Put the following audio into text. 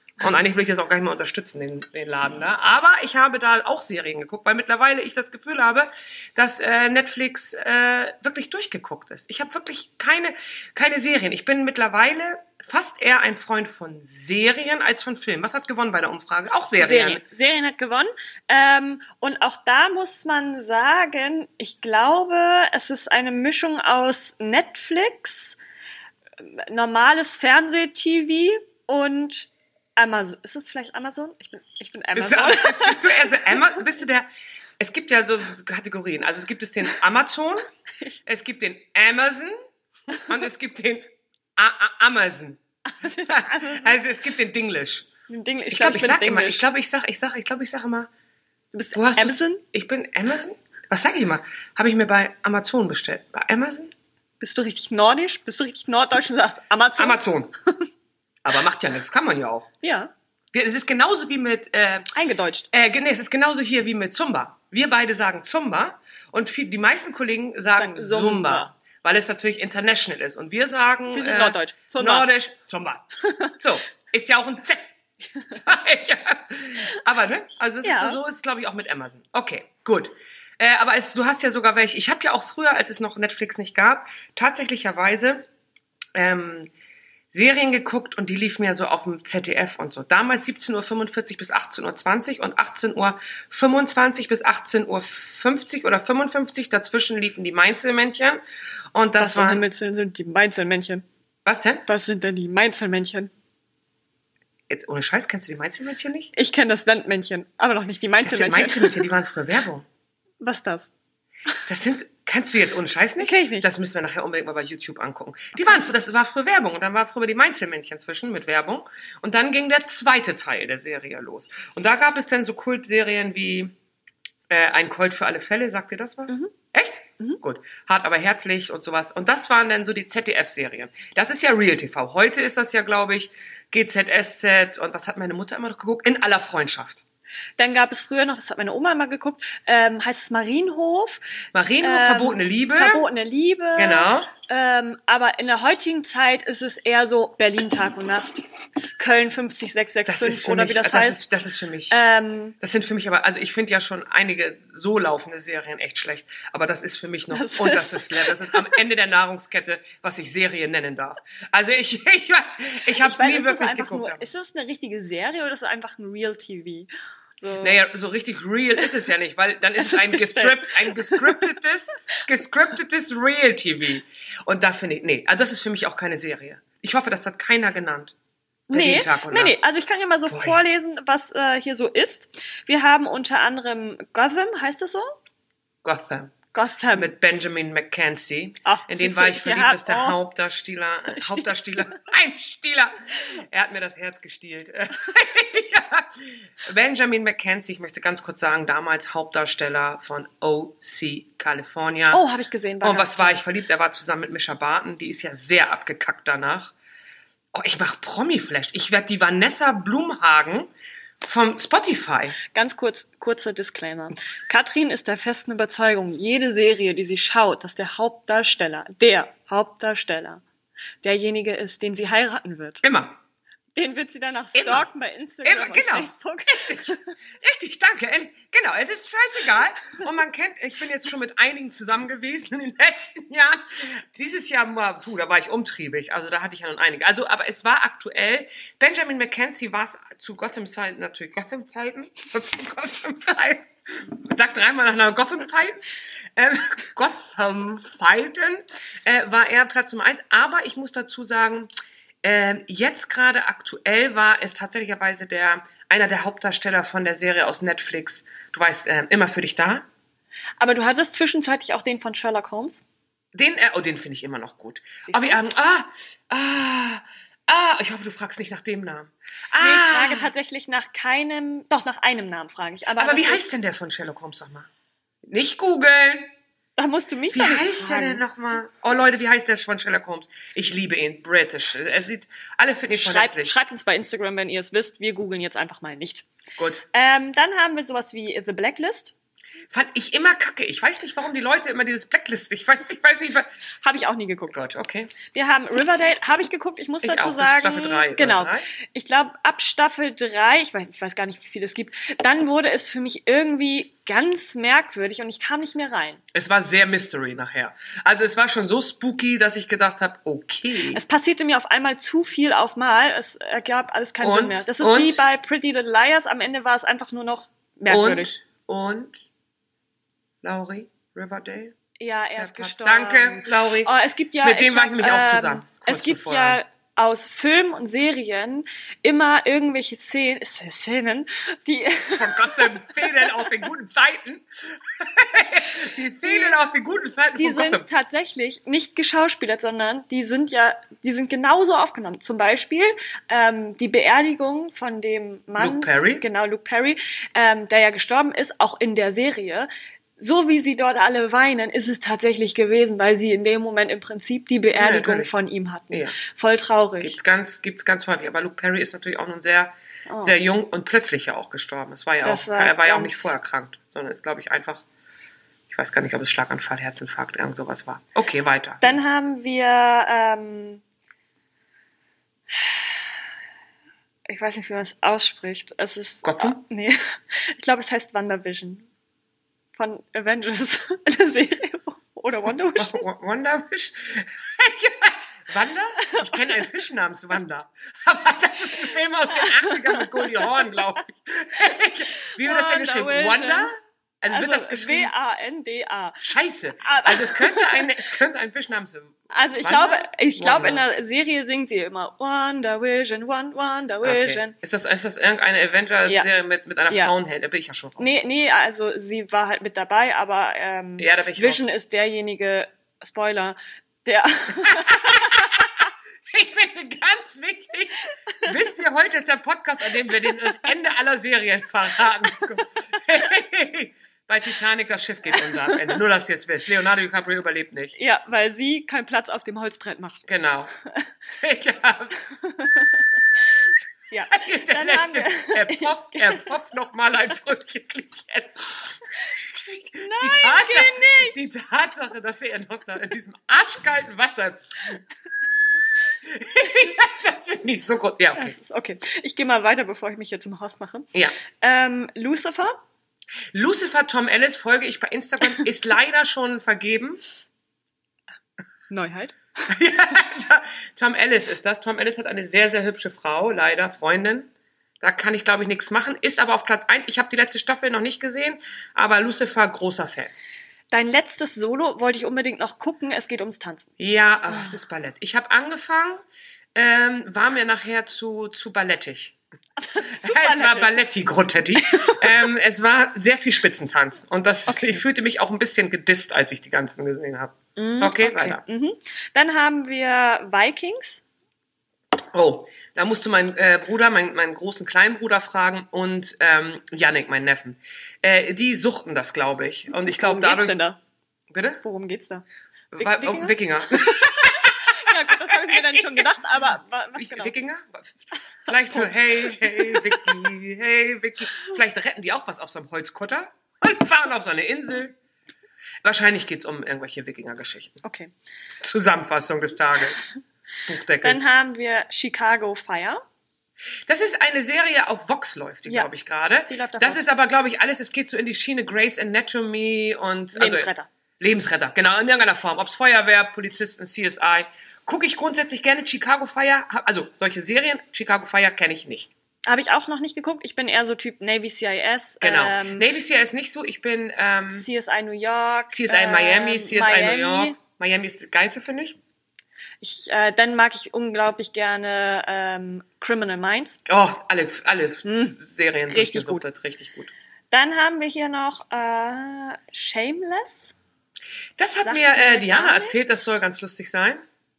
Und eigentlich will ich das auch gar nicht mehr unterstützen, den, den Laden da. Aber ich habe da auch Serien geguckt, weil mittlerweile ich das Gefühl habe, dass äh, Netflix äh, wirklich durchgeguckt ist. Ich habe wirklich keine, keine Serien. Ich bin mittlerweile fast eher ein Freund von Serien als von Filmen. Was hat gewonnen bei der Umfrage? Auch Serien. Serien. Serien hat gewonnen. Ähm, und auch da muss man sagen, ich glaube, es ist eine Mischung aus Netflix, ähm, normales Fernseh-TV und Amazon. Ist es vielleicht Amazon? Ich bin, ich bin Bist du, Amazon. bist, bist du eher so Ama- bist du der, es gibt ja so Kategorien. Also es gibt es den Amazon, es gibt den Amazon und es gibt den A A Amazon. Also es gibt den Dinglish. Ein Ding, Ich glaube, ich, bin sag immer, Dinglish. ich glaube, ich sag, ich sag, ich glaube, ich sag immer, du bist wo hast du's- Amazon? Ich bin Amazon? Was sage ich immer? Habe ich mir bei Amazon bestellt. Bei Amazon? Bist du richtig nordisch? Bist du richtig norddeutsch und sagst Amazon? Amazon. Aber macht ja nichts, kann man ja auch. Ja, Wir- Es ist genauso wie mit äh, eingedeutscht. Äh, ge- nee, es ist genauso hier wie mit Zumba. Wir beide sagen Zumba und viel, die meisten Kollegen sagen Sagen Zumba, Zumba. weil es natürlich international ist. Und wir sagen Wir sind norddeutsch. Zumba. Äh, Nordisch Zumba. So, ist ja auch ein Z. aber ne, also es Ja. ist, so so ist es glaube ich auch mit Amazon. Okay, gut. Äh, aber es, du hast ja sogar welche. Ich habe ja auch früher, als es noch Netflix nicht gab, tatsächlicherweise ähm, Serien geguckt und die liefen ja so auf dem ZDF und so. Damals 17.45 Uhr bis 18.20 Uhr und 18.25 Uhr bis 18.50 Uhr oder 55. Dazwischen liefen die Mainzelmännchen. Und das, Was waren. zum Himmel sind die Mainzelmännchen? was denn? Was sind denn die Mainzelmännchen? Jetzt ohne Scheiß, kennst du die Mainzelmännchen nicht? Ich kenne das Landmännchen, aber noch nicht die Das sind Mainzelmännchen. Mainzelmännchen, die waren früher Werbung. Was ist das? Das sind, kannst du jetzt ohne Scheiß nicht? Kenn ich nicht. Das müssen wir nachher unbedingt mal bei YouTube angucken. Die waren, das war früher Werbung und dann war früher die Mainzelmännchen zwischen mit Werbung und dann ging der zweite Teil der Serie los. Und da gab es dann so Kultserien wie äh, Ein Colt für alle Fälle, sagt ihr das was? Mhm. Echt? Gut. Hart aber herzlich und sowas. Und das waren dann so die ZDF-Serien. Das ist ja Real TV. Heute ist das ja, glaube ich, GZSZ und was hat meine Mutter immer noch geguckt? In aller Freundschaft. Dann gab es früher noch, das hat meine Oma immer geguckt, ähm, heißt es Marienhof, Marienhof, Ähm, verbotene Liebe. verbotene Liebe. Genau. Ähm, aber in der heutigen Zeit ist es eher so Berlin Tag und Nacht, Köln 50665 für oder mich, äh, wie das, das heißt. Ist, das ist für mich. ähm, das sind für mich aber, also ich finde ja schon einige so laufende Serien echt schlecht, aber das ist für mich noch, Das und ist- das ist Level, das ist am Ende der Nahrungskette, was ich Serie nennen darf. Also ich, ich, ich habe es ich weiß, nie ist das wirklich einfach geguckt. nur, ist das eine richtige Serie oder ist das einfach ein Real TV? So. Naja, so richtig real ist es ja nicht, weil dann ist es, Es ist ein, gestellt. gescript, ein gescriptetes, gescriptetes Real-TV. Und da finde ich, nee, also das ist für mich auch keine Serie. Ich hoffe, das hat keiner genannt. Nee, Berlin-Tag, oder? nee, nee, also ich kann ja mal so Boah, ja. vorlesen, was äh, hier so ist. Wir haben unter anderem Gotham, heißt das so? Gotham. Gotham. Mit Benjamin McKenzie. Ach, In den siehst war du, ich der verliebt, hat das ist der auch- Hauptdarsteller. Hauptdarsteller. Ein Stieler. Er hat mir das Herz gestiehlt. ja. Benjamin McKenzie, ich möchte ganz kurz sagen, damals Hauptdarsteller von OC California. Oh, habe ich gesehen. Und Bagger. was war ich verliebt? Er war zusammen mit Mischa Barton. Die ist ja sehr abgekackt danach. Oh, ich mache Promi-Flash. Ich werde die Vanessa Blumhagen vom Spotify. Ganz kurz, kurzer Disclaimer. Katrin ist der festen Überzeugung, jede Serie, die sie schaut, dass der Hauptdarsteller, der Hauptdarsteller, derjenige ist, den sie heiraten wird. Immer. Den wird sie danach Immer. stalken bei Instagram Immer, und genau. Facebook. Richtig. Richtig, danke. Ent- Genau, es ist scheißegal. Und man kennt, ich bin jetzt schon mit einigen zusammen gewesen in den letzten Jahren. Dieses Jahr war, puh, da war ich umtriebig. Also da hatte ich ja nun einige. Also, aber es war aktuell. Benjamin McKenzie war es zu Gotham Zeiten natürlich. Gotham Zeiten? Gotham Zeiten. Sag dreimal nach Gotham Zeiten. Ähm, Gotham Zeiten äh, war er Platz Nummer eins. Aber ich muss dazu sagen, ähm, jetzt gerade aktuell war es tatsächlicherweise der, einer der Hauptdarsteller von der Serie aus Netflix. Du weißt, ähm, immer für dich da. Aber du hattest zwischenzeitlich auch den von Sherlock Holmes. Den, äh, oh, den finde ich immer noch gut. Siehst Aber du? ähm, ah, ah, ah, ich hoffe, du fragst nicht nach dem Namen. Ah, Nee, ich frage tatsächlich nach keinem, doch nach einem Namen frage ich. Aber, aber wie das ist- heißt denn der von Sherlock Holmes nochmal? Nicht googeln. Da musst du mich Wie doch nicht heißt der fragen. denn nochmal? Oh Leute, wie heißt der von Sherlock Holmes? Ich liebe ihn. British. Er sieht, alle finden ihn Schreibt, verlässlich. schreibt uns bei Instagram, wenn ihr es wisst. Wir googeln jetzt einfach mal nicht. Gut. Ähm, dann haben wir sowas wie The Blacklist. Fand ich immer kacke. Ich weiß nicht, warum die Leute immer dieses Blacklist. Ich weiß, ich weiß nicht, was. Habe ich auch nie geguckt. Oh Gott, okay. Wir haben Riverdale, habe ich geguckt, ich muss Ich dazu auch, bis sagen. Staffel drei oder genau. drei? Ich glaube, ab Staffel 3, ich weiß, ich weiß gar nicht, wie viel es gibt, dann wurde es für mich irgendwie ganz merkwürdig und ich kam nicht mehr rein. Es war sehr Mystery nachher. Also es war schon so spooky, dass ich gedacht habe, okay. Es passierte mir auf einmal zu viel auf mal, es ergab alles keinen Und? Sinn mehr. Das ist Und? wie bei Pretty Little Liars, am Ende war es einfach nur noch merkwürdig. Und, und, Lauri, Riverdale. Ja, er Der ist Pap- gestorben. Danke, Lauri. Oh, es gibt ja, Mit dem war ich hab, ähm, nämlich auch zusammen, kurz Es gibt bevor ja er- aus Filmen und Serien immer irgendwelche Szenen, Szenen, die Von Gott, dann fehlen auf den guten Seiten. die fehlen auf den guten Seiten die von sind Oh Gott. tatsächlich nicht geschauspielert, sondern die sind ja, die sind genauso aufgenommen. Zum Beispiel ähm, die Beerdigung von dem Mann, Luke Perry? genau Luke Perry, ähm, der ja gestorben ist, auch in der Serie. So wie sie dort alle weinen, ist es tatsächlich gewesen, weil sie in dem Moment im Prinzip die Beerdigung natürlich. von ihm hatten. Ja. Voll traurig. Gibt's ganz, gibt's ganz häufig. Aber Luke Perry ist natürlich auch nun sehr, Oh. sehr jung und plötzlich ja auch gestorben. Das war ja Das auch, war er war ja auch ganz- nicht vorerkrankt, sondern ist, glaube ich, einfach, ich weiß gar nicht, ob es Schlaganfall, Herzinfarkt, irgend sowas war. Okay, weiter. Dann haben wir, ähm, ich weiß nicht, wie man es ausspricht. Es ist. ah, Gotham? nee. Ich glaube, es heißt WandaVision. Von Avengers, eine Serie. Oder Wonder Vision. Wanderfisch? Wanda? Ich kenne einen Fisch namens Wanda. Aber das ist ein Film aus den 80ern mit Goldie Horn, glaube ich. Wie wird das Oh, denn geschrieben? WandaVision. Wanda? Also, wird das geschrieben? W-A-N-D-A. Scheiße. Aber- Also es könnte, ein, es könnte ein Fisch namens Also ich Wanda? glaube, ich glaube, in Wanda. der Serie singen sie immer Wonder Vision, One, Wonder Vision. Okay. Ist, das, ist das irgendeine Avenger-Serie mit, mit einer Ja. Frauenheld? Da bin ich ja schon drauf. Nee, nee, also sie war halt mit dabei, aber ähm, Ja, da bin ich Vision ist derjenige, Spoiler, der Ich finde ganz wichtig, wisst ihr, heute ist der Podcast, an dem wir den, das Ende aller Serien verraten. Bei Titanic, das Schiff geht unter am Ende. Nur, dass ihr es wisst. Leonardo DiCaprio überlebt nicht. Ja, weil sie keinen Platz auf dem Holzbrett macht. Genau. Ja, Ja. der Dann haben letzte, er pfofft, er pfofft noch mal ein fröhliches Liedchen. Nein, Tatsache- geh nicht! Die Tatsache, dass er noch da in diesem arschkalten Wasser... das finde ich so gut. Ja, okay. Okay, ich gehe mal weiter, bevor ich mich hier zum Horst mache. Ja. Ähm, Lucifer, Lucifer Tom Ellis folge ich bei Instagram, ist leider schon vergeben. Neuheit. Tom Ellis ist das. Tom Ellis hat eine sehr, sehr hübsche Frau, leider Freundin. Da kann ich, glaube ich, nichts machen. Ist aber auf Platz 1. Ich habe die letzte Staffel noch nicht gesehen, aber Lucifer, großer Fan. Dein letztes Solo wollte ich unbedingt noch gucken. Es geht ums Tanzen. ah, Ja, aber es ist Ballett. Ich habe angefangen, ähm, war mir nachher zu, zu ballettig. Super es war lächerlich. Balletti Grottetti. ähm, es war sehr viel Spitzentanz. Und das, Okay. ich fühlte mich auch ein bisschen gedisst, als ich die ganzen gesehen habe. Mhm, Okay, weiter. Mhm. Dann haben wir Vikings. Oh, da musst du meinen äh, Bruder, meinen, meinen großen kleinen Bruder fragen und ähm, Yannick, meinen Neffen. Äh, die suchten das, glaube ich. Und ich glaube Worum geht's dadurch. denn da? Bitte? Worum geht's da? Wik- Wa- Wikinger? Oh, Wikinger. Ja, gut, das habe ich mir dann schon gedacht, aber wa- was genau? Wikinger? Vielleicht so, hey, hey, Vicky, hey, Vicky. Vielleicht retten die auch was auf so einem Holzkutter und fahren auf so eine Insel. Wahrscheinlich geht's um irgendwelche Wikinger-Geschichten. Okay. Zusammenfassung des Tages. Buchdeckel. Dann haben wir Chicago Fire. Das ist eine Serie auf Vox läuft, die Ja. glaube ich gerade. Die läuft auf Das Vox. ist aber glaube ich alles, es geht so in die Schiene Grace Anatomy und also- Lebensretter. Lebensretter, genau, in irgendeiner Form. Ob es Feuerwehr, Polizisten, CSI. Gucke ich grundsätzlich gerne Chicago Fire. hab- Also solche Serien, Chicago Fire kenne ich nicht. Habe ich auch noch nicht geguckt. Ich bin eher so Typ Navy CIS. Genau. Ähm, Navy CSI ist nicht so. Ich bin ähm, CSI New York. CSI ähm, Miami, CSI New York. Miami ist das Geilste, finde ich. Ich, äh, dann mag ich unglaublich gerne ähm, Criminal Minds. Oh, alle, alle Serien Hm. Richtig durchgesuchtet, richtig gut. Dann haben wir hier noch äh, Shameless. Das hat Sagt mir mir äh, gar Diana nichts. erzählt, das soll ganz lustig sein.